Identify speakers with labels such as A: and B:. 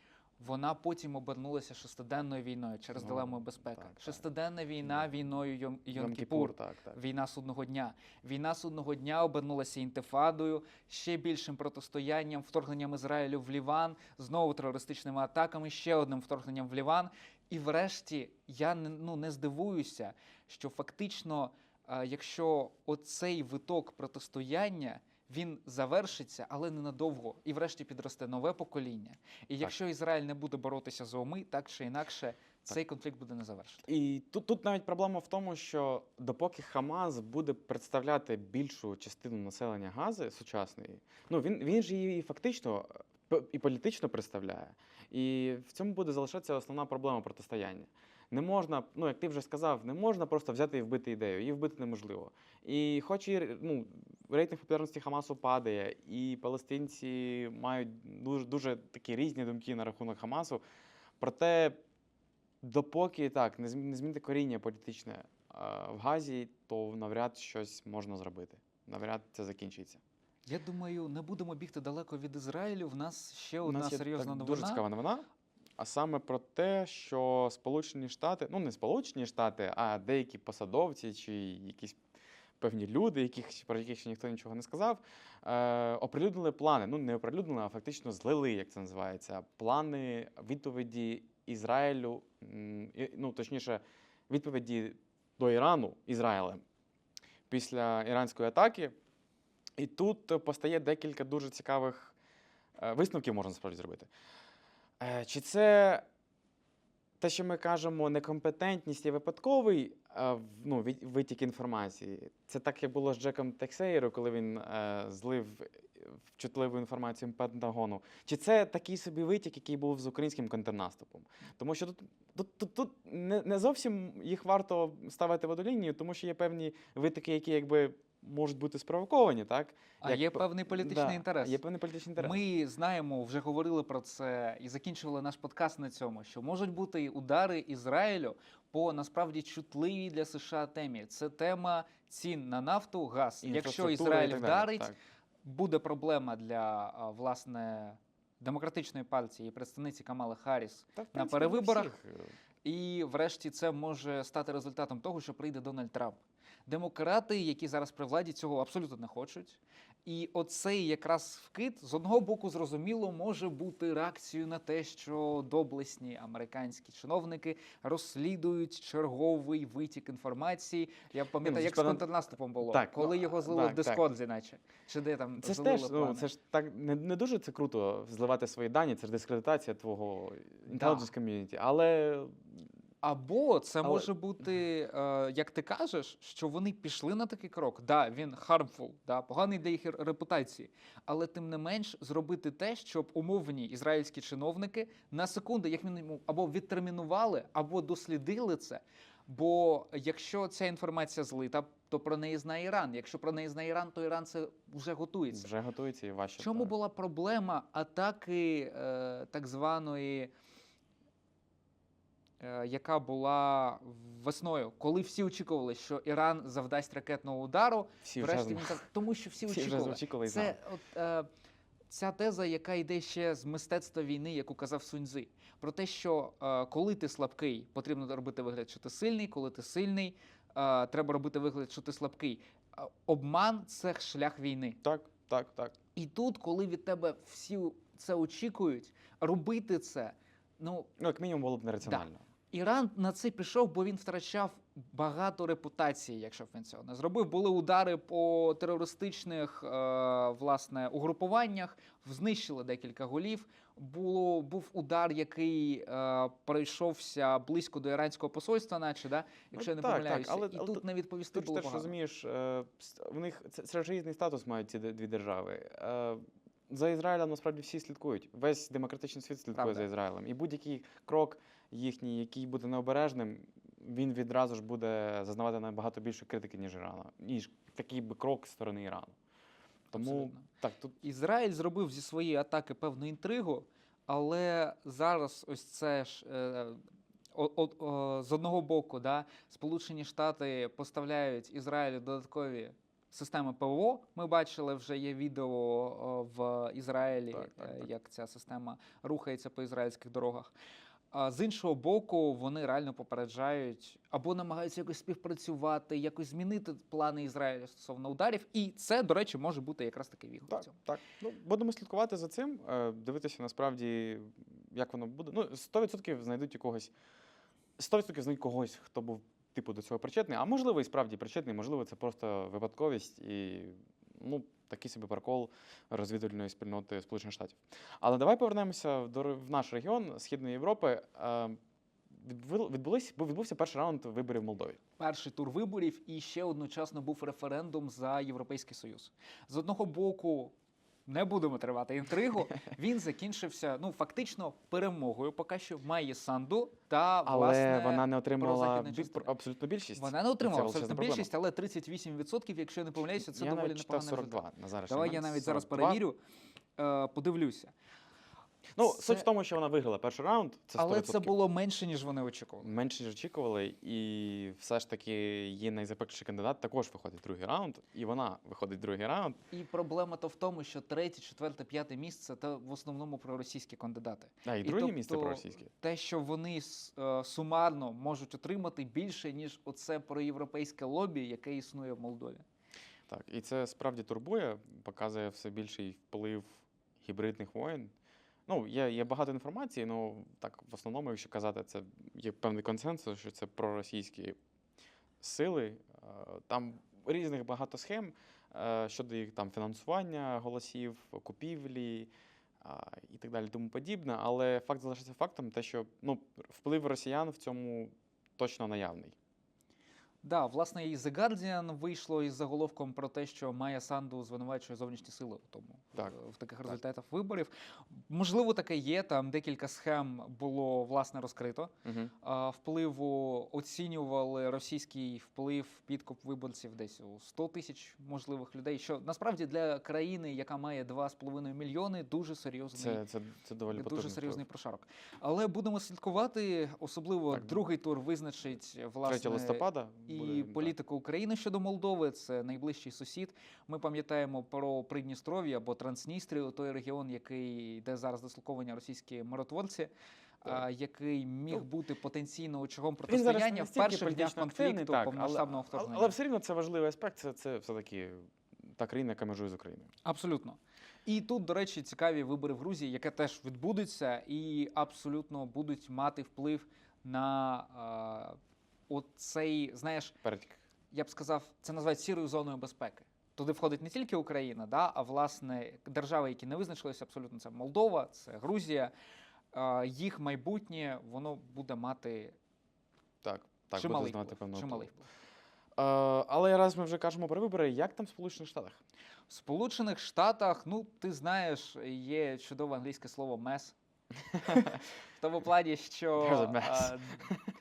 A: вона потім обернулася шестиденною війною через
B: Ну,
A: дилему безпеки.
B: так, так.
A: Шестиденна війна
B: Да.
A: війною Йом,
B: Йом Кіпур, так, так.
A: Війна судного дня. Війна судного дня обернулася інтифадою, ще більшим протистоянням, вторгненням Ізраїлю в Ліван, знову терористичними атаками, ще одним вторгненням в Ліван. І врешті я не, ну, не здивуюся, що фактично, а, якщо оцей виток протистояння. Він завершиться, але ненадовго, і врешті підросте нове покоління. І якщо Ізраїль не буде боротися за уми, так чи інакше, цей конфлікт буде не завершений.
B: І тут, тут навіть проблема в тому, що допоки Хамас буде представляти більшу частину населення Гази сучасної, ну він, він ж її фактично е, і політично представляє. І в цьому буде залишатися основна проблема протистояння. Не можна, ну як ти вже сказав, не можна просто взяти і вбити ідею. Її вбити неможливо. І хоч і ну, рейтинг популярності Хамасу падає, і палестинці мають дуже, дуже такі різні думки на рахунок Хамасу. Проте, допоки так, не змі- не змінити коріння політичне в Газі, то навряд щось можна зробити. Навряд це закінчиться.
A: Я думаю, не будемо бігти далеко від Ізраїлю. В нас ще
B: У
A: одна
B: нас є
A: серйозна
B: так,
A: новина.
B: дуже цікава новина. А саме про те, що Сполучені Штати, ну не Сполучені Штати, а деякі посадовці чи якісь певні люди, яких, про яких ще ніхто нічого не сказав, е, оприлюднили плани. Ну, не оприлюднили, а фактично злили, як це називається, плани відповіді Ізраїлю, ну точніше, відповіді до Ірану Ізраїлем після іранської атаки. І тут е, постає декілька дуже цікавих е, висновків, можна справді зробити. Е, Чи це те, що ми кажемо, некомпетентність і випадковий ну, витік інформації? Це так, як було з Джеком Тексейром, коли він злив вчутливу інформацію Пентагону. Чи це такий собі витік, який був з українським контрнаступом? Тому що тут, тут, тут, тут не, не зовсім їх варто ставити в одну лінію, тому що є певні витоки, які якби можуть бути спровоковані, так?
A: А
B: Як
A: є певний політичний
B: Да,
A: інтерес.
B: Є певний політичний інтерес.
A: Ми знаємо, вже говорили про це і закінчували наш подкаст на цьому, що можуть бути удари Ізраїлю по насправді чутливій для США темі. Це тема цін на нафту, газ. Якщо Ізраїль вдарить,
B: так.
A: буде проблема для власне демократичної партії і представниці Камали Харріс.
B: Та, в
A: на перевиборах І врешті це може стати результатом того, що прийде Дональд Трамп. Демократи, які зараз при владі, цього абсолютно не хочуть. І оцей якраз вкид з одного боку зрозуміло може бути реакцією на те, що доблесні американські чиновники розслідують черговий витік інформації. Я пам'ятаю, як з контрнаступом було,
B: Так,
A: коли
B: ну,
A: його злили в
B: так.
A: Дискорді, наче чи де там
B: Це ж
A: злили
B: теж, ну, це ж так не, не дуже це круто зливати свої дані, це ж дискредитація твого intelligence community. Але
A: Або це
B: Але-
A: може бути, е, як ти кажеш, що вони пішли на такий крок. Да, він harmful, да, поганий для їх репутації. Але тим не менш зробити те, щоб умовні ізраїльські чиновники на секунду, як мінімум, або відтермінували, або дослідили це. Бо якщо ця інформація злита, то про неї знає Іран. Якщо про неї знає Іран, то Іран це вже готується.
B: вже готується і важче.
A: В чому
B: так.
A: була проблема атаки е, так званої, яка була весною, коли всі очікували, що Іран завдасть ракетного удару,
B: Всі
A: врешті він так, тому що всі,
B: всі
A: очікували.
B: очікували.
A: Це от, е, ця теза, яка йде ще з мистецтва війни, яку казав Суньзи, про те, що е, коли ти слабкий, потрібно робити вигляд, що ти сильний, коли ти сильний, е, треба робити вигляд, що ти слабкий. Е, Обман це шлях війни.
B: Так, так, так.
A: І тут, коли від тебе всі це очікують, робити це. Ну,
B: Ну, як мінімум, було б нераціонально.
A: Іран на це пішов, бо він втрачав багато репутації, якщо б він цього не зробив. Були удари по терористичних е, власне угрупуваннях, знищили декілька голів. Було був удар, який е, пройшовся близько до іранського посольства, наче да, якщо я не
B: так, так, але-
A: і
B: але
A: тут не відповісти
B: Ти ж
A: було
B: теж
A: погано.
B: розумієш, е, в них це, це ж різний статус мають ці дві держави. Е, За Ізраїлем насправді всі слідкують. Весь демократичний світ слідкує
A: Правда.
B: за Ізраїлем. І будь-який крок їхній, який буде необережним, він відразу ж буде зазнавати набагато більше критики, ніж Ірана, ніж такий би крок з сторони Ірану. Тому
A: Абсолютно.
B: так, тут
A: Ізраїль зробив зі своєї атаки певну інтригу, але зараз ось це ж. Е, о- о- о, з одного боку, да, Сполучені Штати поставляють Ізраїлю додаткові системи ПВО. Ми бачили вже є відео о, в Ізраїлі,
B: Так, так,
A: е,
B: так.
A: як ця система рухається по ізраїльських дорогах. А з іншого боку, вони реально попереджають або намагаються якось співпрацювати, якось змінити плани Ізраїля стосовно ударів. І це, до речі, може бути якраз такий віхо.
B: Так, так. Ну, будемо слідкувати за цим, е, дивитися насправді, як воно буде. Ну, 100% знайдуть якогось. 100% знайдуть когось, хто був типу до цього причетний, а можливо, і справді причетний, можливо, це просто випадковість і ну, такий собі прокол розвідувальної спільноти Сполучених Штатів. Але давай повернемося в наш регіон Східної Європи. Е, Відбулись, бу- відбувся перший раунд виборів в Молдові.
A: перший тур виборів, і ще одночасно був референдум за Європейський Союз. З одного боку, Не будемо тривати інтригу. Він закінчився ну фактично перемогою. Поки що має Санду та
B: Але
A: власне
B: вона не отримала абсолютну більшість.
A: Вона не отримала
B: це
A: абсолютно більшість, але 38%, якщо я не помиляюся, це
B: я
A: доволі
B: непогано. читав 42 на зараз.
A: Давай я навіть зараз перевірю, е, подивлюся.
B: Ну,
A: Це-
B: суть в тому, що вона виграла перший раунд. Це
A: Але
B: 100%.
A: це було менше, ніж вони очікували.
B: менше ніж очікували, і все ж таки її найзапекліший кандидат також виходить в другий раунд, і вона виходить в другий раунд.
A: І проблема то в тому, що третє, четверте, п'яте місце це в основному проросійські кандидати.
B: А, і
A: І
B: друге місце
A: тобто
B: проросійське.
A: Те, що вони е, сумарно можуть отримати більше, ніж оце проєвропейське лобі, яке існує в Молдові.
B: Так, і це справді турбує, показує все більший вплив гібридних воєн. Ну, є, є багато інформації, ну так, в основному, якщо казати, це є певний консенсус, що це проросійські сили. Е, Там різних багато схем е, щодо їх там фінансування голосів, купівлі і так далі, тому подібне. Але факт залишається фактом, те, що ну, вплив росіян в цьому точно наявний.
A: Да, власне, і The Guardian вийшло із заголовком про те, що Майя Санду звинувачує зовнішні сили у тому
B: Так,
A: в, таких
B: так.
A: результатах виборів. Можливо, таке є. Там декілька схем було власне розкрито.
B: Угу.
A: А, впливу оцінювали російський вплив підкуп виборців десь у 100 тисяч можливих людей. Що насправді для країни, яка має 2,5 мільйони, дуже серйозний.
B: Це, це, це доволі
A: Дуже
B: потужний
A: серйозний
B: вплив.
A: прошарок. Але будемо слідкувати, особливо
B: Так.
A: другий тур визначить
B: 3
A: власне
B: листопада
A: і політику України щодо Молдови. Це найближчий сусід. Ми пам'ятаємо про Придністров'я або Трансністрію, той регіон, який де зараз дислоковані російські миротворці.
B: Так.
A: А, який міг
B: Ну,
A: бути потенційно очагом протистояння в перших днях конфлікту
B: так,
A: повномасштабного вторгнення.
B: але все рівно це важливий аспект. Це, це все-таки та країна, яка межує з Україною.
A: Абсолютно. І тут, до речі, цікаві вибори в Грузії, яке теж відбудеться, і абсолютно будуть мати вплив на оцей, знаєш,
B: Перед
A: я б сказав, це називають сірою зоною безпеки. Туди входить не тільки Україна, да, а власне держави, які не визначилися абсолютно, це Молдова, це Грузія. А, їх майбутнє воно буде мати
B: так, так буде
A: чималий
B: знати
A: вплив.
B: певного
A: чималий вплив.
B: Е, але раз ми вже кажемо про вибори, як там в Сполучених Штатах?
A: В Сполучених Штатах, ну ти знаєш, є чудове англійське слово мес. В тому плані, що
B: There's a mess.
A: а,